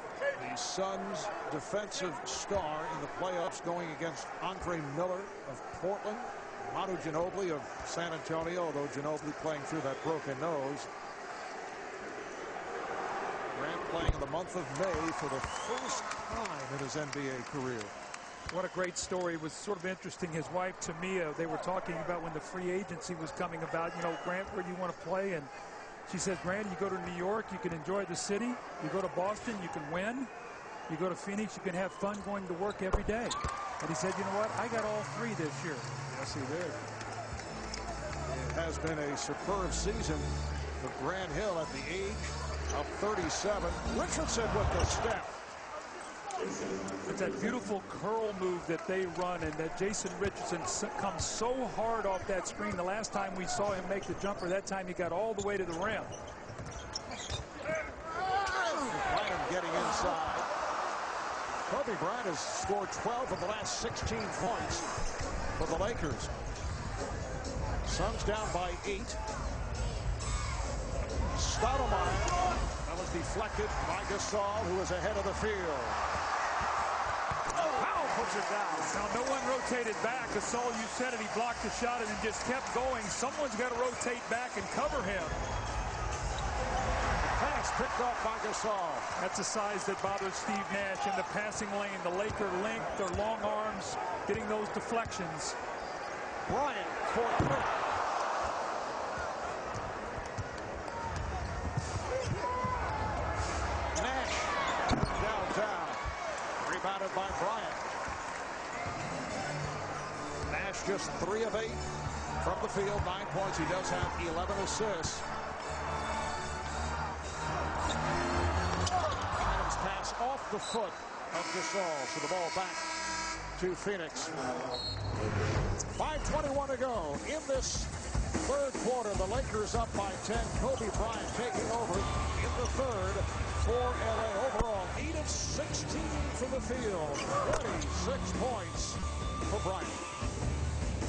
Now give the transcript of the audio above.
the Suns defensive star in the playoffs going against Andre Miller of Portland. Manu Ginobili of San Antonio, although Ginobili playing through that broken nose. Grant playing in the month of May for the first time in his NBA career. What a great story. It was sort of interesting. His wife, Tamia, they were talking about when the free agency was coming about, you know, Grant, where do you want to play? And she says, Grant, you go to New York, you can enjoy the city. You go to Boston, you can win. You go to Phoenix, you can have fun going to work every day. And he said, you know what? I got all three this year. Yes, he did. It has been a superb season for Grant Hill at the age of 37. Richardson with the step. It's that beautiful curl move that they run and that Jason Richardson comes so hard off that screen. The last time we saw him make the jumper, that time he got all the way to the rim. Bynum getting inside. Kobe Bryant has scored 12 of the last 16 points for the Lakers. Suns down by eight. Stoudemire. That was deflected by Gasol, who was ahead of the field puts it down. Now, no one rotated back. Gasol, you said it, he blocked the shot and then just kept going. Someone's got to rotate back and cover him. Pass picked off by Gasol. That's a size that bothers Steve Nash in the passing lane. The Laker length, their long arms, getting those deflections. Bryant for three. Nash downtown. Rebounded by Bryant. Just three of eight from the field, nine points. He does have 11 assists. Adams pass off the foot of Gasol. So the ball back to Phoenix. 5.21 to go in this third quarter. The Lakers up by 10. Kobe Bryant taking over in the third for LA. Overall, 8 of 16 from the field. 26 points for Bryant.